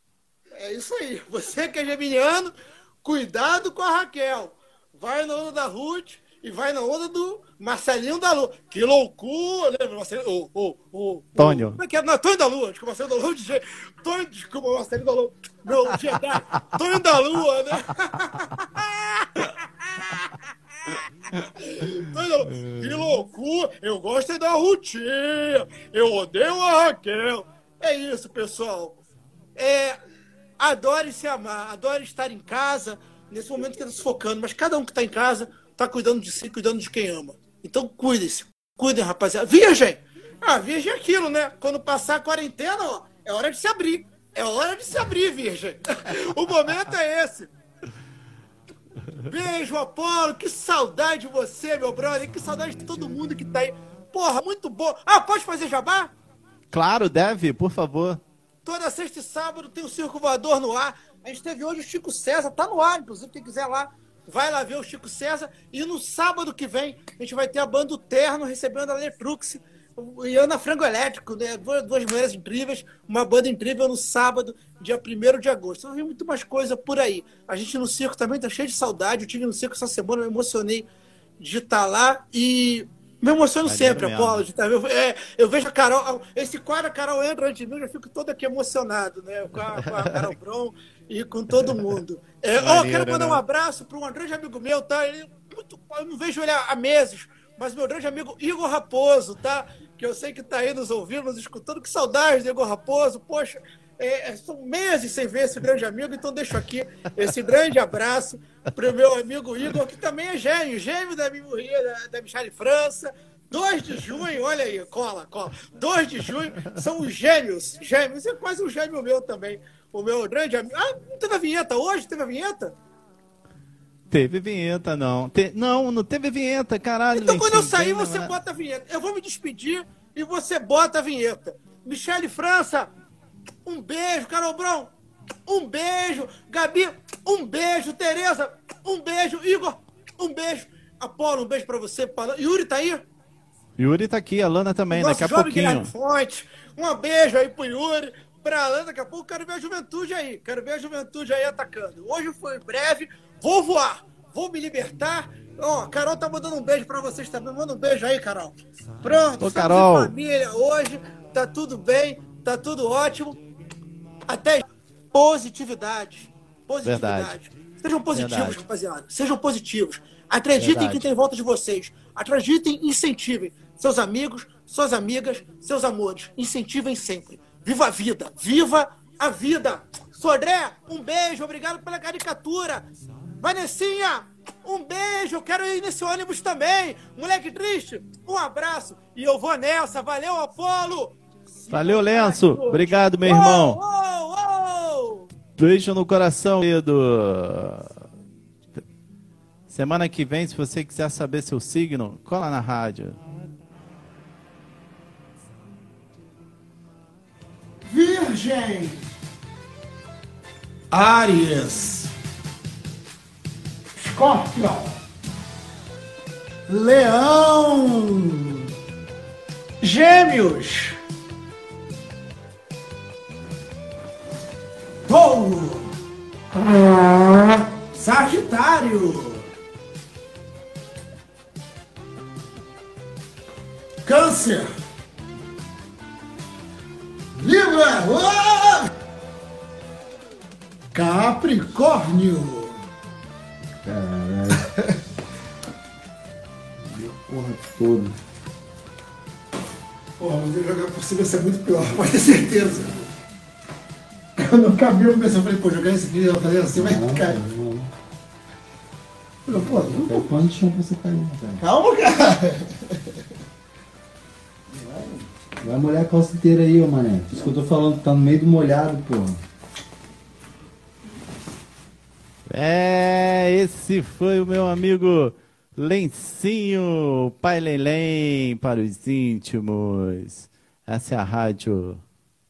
É isso aí. Você que é geminiano, cuidado com a Raquel. Vai na onda da Ruth e vai na onda do Marcelinho da Lua. Que loucura, né? Marcelinho, ô, ô, ô, Tônio. Como é que é? Não, Tonho da Lua. Desculpa, Marcelinho da Lua. de- Tonho, desculpa, Marcelinho da Lua. Meu, Jedi. Tonho da Lua, né? Que loucura. Eu gosto é da Rutinha. Eu odeio a Raquel. É isso, pessoal. É, adore se amar, adore estar em casa, nesse momento que está se focando, mas cada um que está em casa está cuidando de si, cuidando de quem ama. Então cuidem-se, cuidem, rapaziada. Virgem! Ah, virgem é aquilo, né? Quando passar a quarentena, ó, é hora de se abrir. É hora de se abrir, virgem. o momento é esse. Beijo, Apolo. Que saudade de você, meu brother. Que saudade de todo mundo que tá aí. Porra, muito bom. Ah, pode fazer jabá? Claro, deve, por favor. Toda sexta e sábado tem o Circo Voador no ar. A gente teve hoje o Chico César, tá no ar, inclusive, quem quiser lá, vai lá ver o Chico César. E no sábado que vem, a gente vai ter a banda Terno recebendo a Letrux e Ana Frango Elétrico, né? Duas duas mulheres incríveis, uma banda incrível no sábado, dia 1 de agosto. Então, vem muito mais coisa por aí. A gente no circo também tá cheio de saudade. Eu tive no circo essa semana, me emocionei de estar lá e me emociono Maneiro sempre, mesmo. Apolo. estar- Eu, é, eu vejo a Carol, esse quadro, a Carol entra antes de mim, eu já fico todo aqui emocionado, né? Com a, com a Carol Bron e com todo mundo. É, Maneiro, quero mandar né? um abraço para um grande amigo meu, tá? Ele, muito, eu não vejo ele há meses, mas meu grande amigo Igor Raposo, tá? Que eu sei que tá aí nos ouvindo, nos escutando. Que saudade do Igor Raposo. Poxa, é, é, são meses sem ver esse grande amigo, então deixo aqui esse grande abraço pro meu amigo Igor, que também é gêmeo, gêmeo da da, da Michele França. 2 de junho, olha aí, cola, cola. 2 de junho são os gêmeos. Gêmeos, é quase um gêmeo meu também. O meu grande amigo. Ah, não teve a vinheta hoje? Teve a vinheta? Teve vinheta, não. Te- Não, não teve vinheta, caralho. Então quando eu sair, você bota a vinheta. Eu vou me despedir e você bota a vinheta. Michele França, um beijo. Carol Brown, um beijo. Gabi, um beijo. Tereza, um beijo. Igor, um beijo. Apolo, um beijo pra você. Paulo. Yuri tá aí? Yuri tá aqui, a Lana também, Nosso daqui a pouquinho. Guilherme Fonte. Um beijo aí pro Yuri. Pra Alan, daqui a pouco quero ver a juventude aí. Quero ver a juventude aí atacando. Hoje foi breve. Vou voar. Vou me libertar. Ó, a Carol tá mandando um beijo pra vocês também. Manda um beijo aí, Carol. Pronto. Ô, Carol. família hoje. Tá tudo bem. Tá tudo ótimo. Até positividade. Positividade. Verdade. Sejam positivos, Verdade. rapaziada. Sejam positivos. Acreditem Verdade. que tem em volta de vocês. Acreditem incentivem seus amigos, suas amigas, seus amores. Incentivem sempre. Viva a vida. Viva a vida. Sodré, um beijo. Obrigado pela caricatura. Vanessinha, um beijo. Quero ir nesse ônibus também. Moleque triste, um abraço. E eu vou nessa. Valeu, Apolo. Valeu, Lenço. Obrigado, meu irmão. Uou, uou, uou. Beijo no coração, Edu. Semana que vem, se você quiser saber seu signo, cola na rádio. Virgem. Áries. Escorpião. Leão. Gêmeos. Touro. Sagitário. Câncer. Libra! Uou! Capricórnio! Porra toda. Porra, mas ele jogar por cima ia ser muito pior, pode ter certeza. Quando o cabelo começou, eu falei, pô, jogar esse aqui, eu falei assim, vai cair. Eu falei, pô, não- Até quando chão você cair, cara? calma, cara. Vai molhar a calça inteira aí, ô mané. Isso que eu tô falando, tá no meio do molhado, porra. É, esse foi o meu amigo Lencinho, Pai Lelém para os íntimos. Essa é a rádio.